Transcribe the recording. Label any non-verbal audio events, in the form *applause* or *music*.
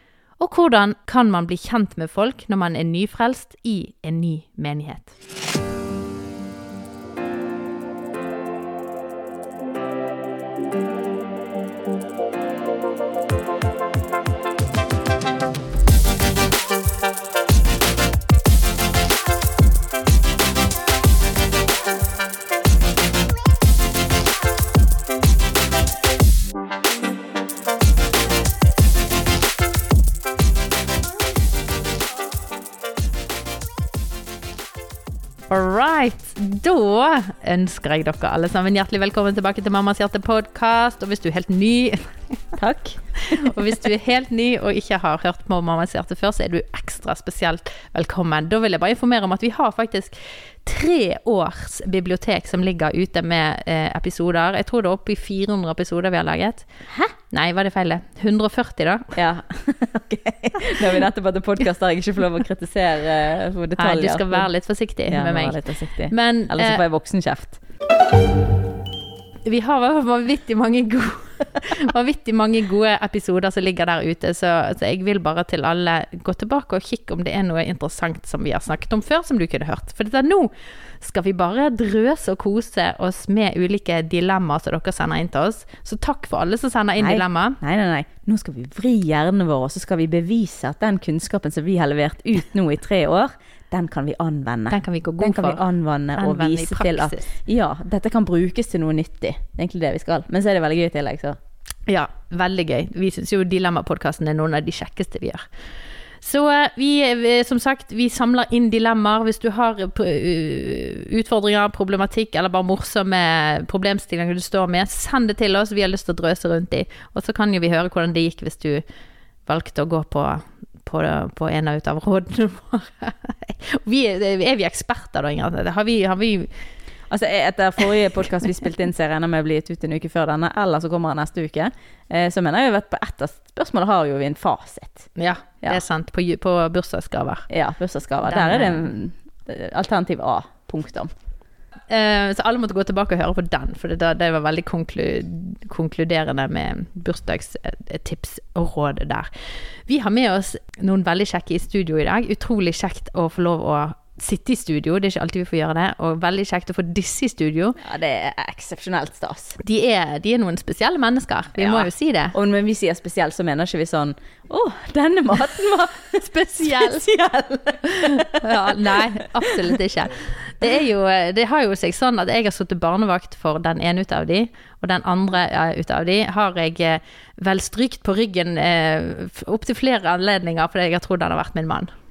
Og hvordan kan man bli kjent med folk når man er nyfrelst i en ny menighet? Ønsker jeg dere alle sammen hjertelig velkommen tilbake til Mammas hjerte-podkast. Og hvis du er helt ny *laughs* Takk. Og hvis du er helt ny og ikke har hørt på Mammas hjerte før, så er du ekstra spesielt velkommen. Da vil jeg bare informere om at vi har faktisk tre års bibliotek som ligger ute med eh, episoder. Jeg tror det er oppe i 400 episoder vi har laget. Hæ? Nei, var det feil? 140, da? Ja, *laughs* ok. Nå har vi nettopp hatt en podkast der jeg ikke får lov å kritisere for detaljer. Nei, du skal være litt forsiktig ja, med meg. litt forsiktig. Men Ellers så eh, får jeg voksenkjeft. vi har vanvittig mange gode *laughs* Vanvittig mange gode episoder som ligger der ute, så, så jeg vil bare til alle gå tilbake og kikke om det er noe interessant som vi har snakket om før, som du kunne hørt. For dette nå skal vi bare drøse og kose oss med ulike dilemmaer som dere sender inn til oss. Så takk for alle som sender inn Nei. dilemma. Nei, nei, nei. Nå skal vi vri hjernen vår, og så skal vi bevise at den kunnskapen som vi har levert ut nå i tre år, den kan vi anvende. Den kan vi gå god Den kan vi anvende, anvende og vise til at ja, dette kan brukes til noe nyttig. Det er egentlig det vi skal. Men så er det veldig gøy i tillegg, så. Ja, veldig gøy. Vi syns jo Dilemmapodkasten er noen av de kjekkeste vi gjør. Så eh, vi, som sagt, vi samler inn dilemmaer. Hvis du har eh, utfordringer, problematikk eller bare morsomme problemstillinger du står med, send det til oss. Vi har lyst til å drøse rundt i. Og så kan jo vi høre hvordan det gikk hvis du valgte å gå på på, på en av av rådene våre. *laughs* Vi, er vi eksperter da, Ingrid? Har vi, har vi Altså Etter forrige podkast vi spilte inn, ser jeg med å bli gitt ut en uke før denne, eller så kommer den neste uke. Eh, så mener jeg at på ett av spørsmålene har jo vi en fasit. Ja, det er sant. På, på bursdagsgaver. Ja, bursdagsgaver. Der er det en, alternativ A. Punktum. Eh, så alle måtte gå tilbake og høre på den, for det, det var veldig konklu, konkluderende med bursdagstips og råd der. Vi har med oss noen veldig kjekke i studio i dag. Utrolig kjekt å få lov å sitte i studio, det er ikke alltid vi får gjøre det. Og veldig kjekt å få disse i studio. Ja, det er eksepsjonelt stas. De er, de er noen spesielle mennesker, vi Ja. må jo si det. Og når vi sier spesiell, så mener ikke vi sånn Å, denne maten var *laughs* Spesiell. spesiell. *laughs* Ja, nei, absolutt ikke. Det, er jo, det har jo seg sånn at jeg har sittet barnevakt for den ene ut av de, og den andre ut av de har jeg eh, vel strykt på ryggen eh, opptil flere anledninger fordi jeg har trodd han har vært min mann.